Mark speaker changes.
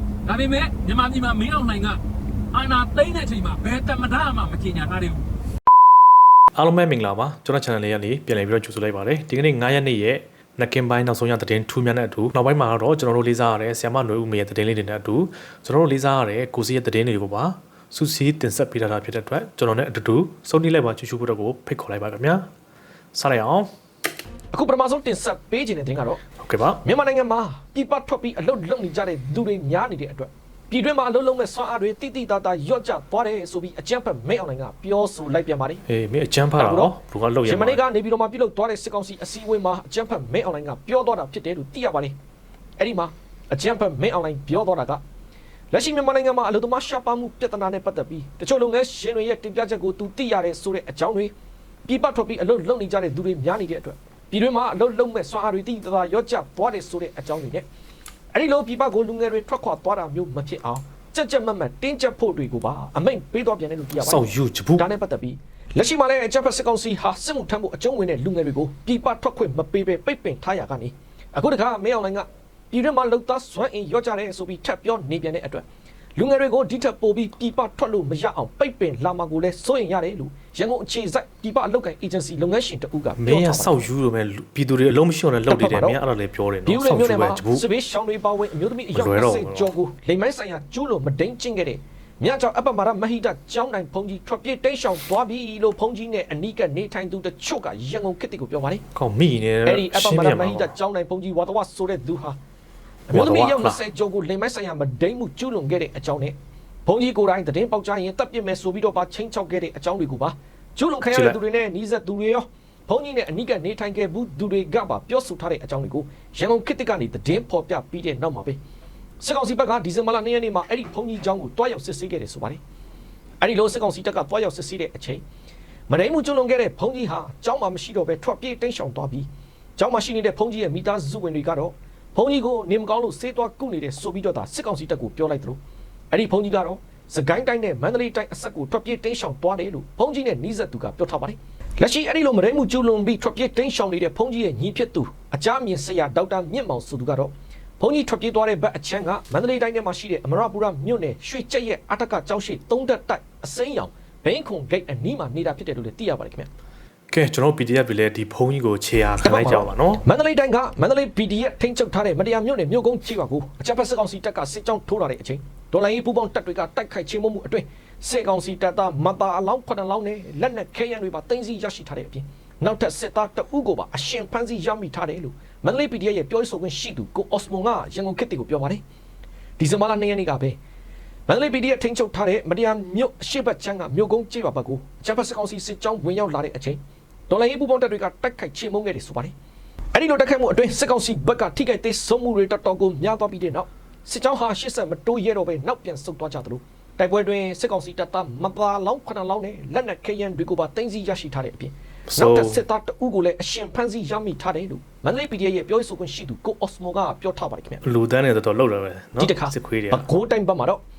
Speaker 1: ဒါပေမဲ့မြန်မာပြည်မှာမင်းအောင်လှိုင်ကအာဏာသိမ်းတဲ့အချိန်မှာဘယ်တမန်မှမကြီးညာထားသေးဘူး
Speaker 2: အားလုံးပဲမင်္ဂလာပါကျွန်တော် channel လေးကနေပြန်လည်ပြီးတော့ကြိုဆိုလိုက်ပါတယ်ဒီကနေ့9ရက်နေ့ရဲ့နက်ကင်ပိုင်းနောက်ဆုံးရသတင်းထူးမြတ်တဲ့အတူနောက်ပိုင်းမှာတော့ကျွန်တော်တို့လေးစားရတဲ့ဆီယမຫນွေဦးမေရဲ့သတင်းလေးတွေနဲ့အတူကျွန်တော်တို့လေးစားရတဲ့ကိုစီရဲ့သတင်းတွေကိုပါစူးစီးတင်ဆက်ပေးထားတာဖြစ်တဲ့အတွက်ကျွန်တော်နဲ့အတူတူစုံတီးလိုက်ပါကြည့်ရှုဖို့တော့ကိုဖိတ်ခေါ်လိုက်ပါခင်ဗျာစလိုက်အောင်
Speaker 3: အခုပထမဆုံးတင်ဆက်ပေးခြင်းတဲ့တင်ကတော့
Speaker 2: ဟုတ်ကဲ့ပါ
Speaker 3: မြန်မာနိုင်ငံမှာပြည်ပထွက်ပြီးအလုပ်လုပ်နေကြတဲ့သူတွေများနေတဲ့အတွက် ပြည်တွင်းမှာအလုပ်လုပ်မဲ့ဆွမ်းအားတွေတိတိတသားရော့ကျသွားတယ်ဆိုပြီးအကြံဖက်မဲအောင်နိုင်ကပြောဆိုလိုက်ပြန်ပါတယ်
Speaker 2: အေးမင်းအချမ်းဖတ်တာနော်ဘလူကလောက်ရ
Speaker 3: ရ
Speaker 2: မှာ
Speaker 3: မနေ့ကနေပြည်တော်မှာပြုလုပ်သွားတဲ့စစ်ကောင်စီအစည်းအဝေးမှာအကြံဖက်မဲအောင်နိုင်ကပြောသွားတာဖြစ်တယ်လို့သိရပါတယ်အဲ့ဒီမှာအကြံဖက်မဲအောင်နိုင်ပြောသွားတာကလက်ရှိမြန်မာနိုင်ငံမှာအလုပ်သမားရှားပါမှုပြဿနာနဲ့ပတ်သက်ပြီးတချို့လုပ်ငန်းရှင်တွေရဲ့တင်ပြချက်ကိုသူသိရတယ်ဆိုတဲ့အကြောင်းတွေပြည်ပထွက်ပြီးအလုပ်လုပ်နေကြတဲ့သူတွေများနေတဲ့အတွက်ပြည်တွင်းမှာအလုပ်လုပ်မဲ့ဆွမ်းအားတွေတိတိတသားရော့ကျသွားတယ်ဆိုတဲ့အကြောင်းတွေနဲ့ အဲ့ဒီလိုပြပကိုလူငယ်တွေထွက်ခွာသွားတာမျိုးမဖြစ်အောင်ကြက်ကြက်မတ်မတ်တင်းကျပ်ဖို့တွေကိုပါအမိန့်ပေးတော့ပြန်တယ်လို့သိရပါတယ်
Speaker 2: စောက်ယူချဘူး
Speaker 3: ဒါနဲ့ပတ်သက်ပြီးလက်ရှိမှာလည်းအကြက်ဖက်စစ်ကောင်စီဟာစစ်မှုထမ်းဖို့အကျုံးဝင်တဲ့လူငယ်တွေကိုပြပထွက်ခွင့်မပေးဘဲပိတ်ပင်ထားရကနေအခုတခါမင်းအောင်လိုင်းကပြည်တွင်းမှာလုံသားစွမ်းအင်ရော့ကြတယ်ဆိုပြီးထပ်ပြောနေပြန်တဲ့အတွက် လူငယ်တွေကိုဒီထက်ပိုပြီးပြပထွက်လို့မရအောင်ပိတ်ပင်လာမှာကိုလည်းစိုးရင်ရတယ်လို့ရန်ကုန်အခြေစိုက်ပြပအလုပ်ကိုင် agency လုပ်ငန်းရှင်တဦးက
Speaker 2: မ
Speaker 3: ပြော
Speaker 2: င်းရ
Speaker 3: ထားပါ
Speaker 2: စောက်ယူလို့မဲ့ပြည်သူတွေအလုံးမရှိအောင်လည်းလုပ်နေတယ်မင်းအဲ့ဒါလည်းပြောတယ်
Speaker 3: ဒီ
Speaker 2: နော်
Speaker 3: လို
Speaker 2: စောက်
Speaker 3: မျိုး
Speaker 2: ယူ
Speaker 3: နဲ့
Speaker 2: ပဲ
Speaker 3: မှာ
Speaker 2: ချဘူး
Speaker 3: စပေးရှောင်းတွေပါဝင်အမျိုးသမီးအယောက်
Speaker 2: မလွယ်တော့
Speaker 3: 20
Speaker 2: ဘူး
Speaker 3: ကျော်ကိုလိမ်မိုင်းဆိုင်ရာကျူးလို့မဒိန်ကျင့်ခဲ့တဲ့မြတ်ကျော်အပ္ပမရမဟိတကျောင်းတိုင်းဖုန်ကြီးထွက်ပြေးတိတ်ရှောင်သွားပြီလို့ဖုန်ကြီးနဲ့အနီးကနေထိုင်သူတချို့ကရန်ကုန်ခေတ်ကိုပြောပါတယ်
Speaker 2: ကောင်းမိနေတယ်
Speaker 3: အဲ့ဒီအပ္ပမရမဟိတ
Speaker 2: ရှင်းပြပါ
Speaker 3: ကျောင်းတိုင်းဖုန်ကြီးဝါတော်ဆိုတဲ့သူဟာအ မျိုးသမီးအယောက်20ကျော်ကိုလိမ်မိုင်းဆိုင်ရာမဒိန်မှုကျူးလွန်ခဲ့တဲ့အကြောင်းနဲ့ဖုန်ကြီးကိုယ်တိုင်သတင်းပေါက်ကြားရင်တပ်ပြစ်မယ်ဆိုပြီးတော့ပါချင်းချောက်ခဲ့တဲ့အကြောင်းတွေကိုပါကျူးလွန်ခဲ့ရတဲ့သူတွေနဲ့နှီးဆက်သူတွေရောဘုန်းကြီးနဲ့အနိကနေထိုင်ခဲ့ဘူးသူတွေကပါပြောဆိုထားတဲ့အကြောင်းတွေကိုရန်ကုန်ခေတ်ကနေသတင်းဖော်ပြပြီးတဲ့နောက်မှာပဲစစ်ကောင်စီဘက်ကဒီဇင်ဘာလ2ရက်နေ့မှာအဲ့ဒီဘုန်းကြီးကျောင်းကိုတွားရောက်စစ်ဆေးခဲ့တယ်ဆိုပါတယ်အဲ့ဒီလိုစစ်ကောင်စီတပ်ကတွားရောက်စစ်ဆေးတဲ့အချိန်မနိုင်မှုကျွလွန်ခဲ့တဲ့ဘုန်းကြီးဟာကျောင်းမှာမရှိတော့ဘဲထွက်ပြေးတိမ်းရှောင်သွားပြီးကျောင်းမှာရှိနေတဲ့ဘုန်းကြီးရဲ့မိသားစုဝင်တွေကတော့ ဘုန်းကြီးကိုနေမကောင်းလို့ဆေးသွားကုနေတယ်ဆိုပြီးတော့ဒါစစ်ကောင်စီတပ်ကိုပြောလိုက်တယ်လို့အဲ့ဒီဘုန်းကြီးကတော့စကိုင်းတိုင်းနဲ့မန္တလေးတိုင်းအဆက်ကိုထွက်ပြေးတိမ်းရှောင်သွားတယ်လို့ဘုန်းကြီးနဲ့နှီးဆက်သူကပြောထားပါတယ်လက်ရှိအဲ့ဒီလိုမနိုင်မှုကျွလွန်ပြီးထွက်ပြေးတိမ်းရှောင်နေတဲ့ဘုန်းကြီးရဲ့ညီဖြစ်သူအကြမ်းမြင်ဆရာဒေါက်တာမြင့်မောင်ဆိုသူကတော့ဘုန်းကြီးထွက်ပြေးသွားတဲ့ဘက်အချမ်းကမန္တလေးတိုင်းထဲမှာရှိတဲ့အမရပူရမြို့နယ်ရွှေကျက်ရဲ့အတက်ကကျောင်းရှိသုံးတက်တိုက်အစိမ်းရောင်ဘိန်းခုံဂိတ်အနီးမှာနေတာဖြစ်တယ်လို့လည်းသိရပါတယ်ခင်ဗျာ
Speaker 2: ကဲကျွန်တော် PDF တွေလည်းဒီဖုန်းကြီးကိုခြေရာခံလိုက်ကြပါနော်
Speaker 3: မန္တလေးတိုင်းကမန္တလေး PDF ထိန်းချုပ်ထားတဲ့မတရားမြို့နယ်မြို့ကုန်းကြီးပါကိုအကြမ်းဖက်စစ်ကောင်စီတပ်ကစစ်ကြောင်းထိုးလာတဲ့အချိန်ဒေါ်လာရေးပူပေါင်းတပ်တွေကတိုက်ခိုက်ချင်းမှုမှုအတွင်းစစ်ကောင်စီတပ်သားမတာအလောင်းခွနလောင်းနဲ့လက်နက်ခဲယမ်းတွေပါတင်းစီရရှိထားတဲ့အပြင်နောက်ထပ်စစ်သားတအုပ်ကိုပါအရှင်ဖမ်းဆီးရမိထားတယ်လို့မန္တလေး PDF ရဲ့ပြောရေးဆိုခွင့်ရှိသူကိုအော့စမွန်ကရန်ကုန်ခေတ်တွေကိုပြောပါတယ်ဒီဇင်ဘာလ2ရက်နေ့ကပဲမန္တလေး PDF ထိန်းချုပ်ထားတဲ့မတရားမြို့အရှိတ်ဘက်ချမ်းကမြို့ကုန်းကျေးရွာဘက်ကိုဂျပန်စကောင်စီစစ်ကြောင်းဝင်ရောက်လာတဲ့အချိန် ဒေါ်လာရေးပူပေါင်းတပ်တွေကတိုက်ခိုက်ချေမှုန်းခဲ့တယ်ဆိုပါတယ်။အဲဒီလိုတိုက်ခိုက်မှုအတွင်းစစ်ကောင်စီဘက်ကထိခိုက်သေးဆုံးမှုတွေတော်တော်ကိုများသွားပြီးတဲ့နောက်စစ်ကြောင်းဟာ80မတိုးရဲတော့ပဲနောက်ပြန်ဆုတ်သွားကြသလိုတိုက်ပွဲတွင်စစ်ကောင်စီတပ်သားမပါလောင်းခဏလောင်းနဲ့လက်နက်ခဲယမ်းတွေကိုပါတင်စီရရှိထားတဲ့အပြင်နောက်ထပ်စစ်သားတအုပ်ကိုလည်းအရှင်ဖမ်းဆီးရမိထားတယ်လို့မန္တလေး PDF ရဲ့ပြောရေးဆိုခွင့်ရှိသူကိုအော့စမိုကပြောထားပါတယ်ခင်ဗျာ။
Speaker 2: လူတန်းနေတော့လောက်လာပဲနော်
Speaker 3: ဒီတစ်ခါ
Speaker 2: စစ်ခွေးတွေ
Speaker 3: ဘကိုးတိုင်းဘက်မှာတော့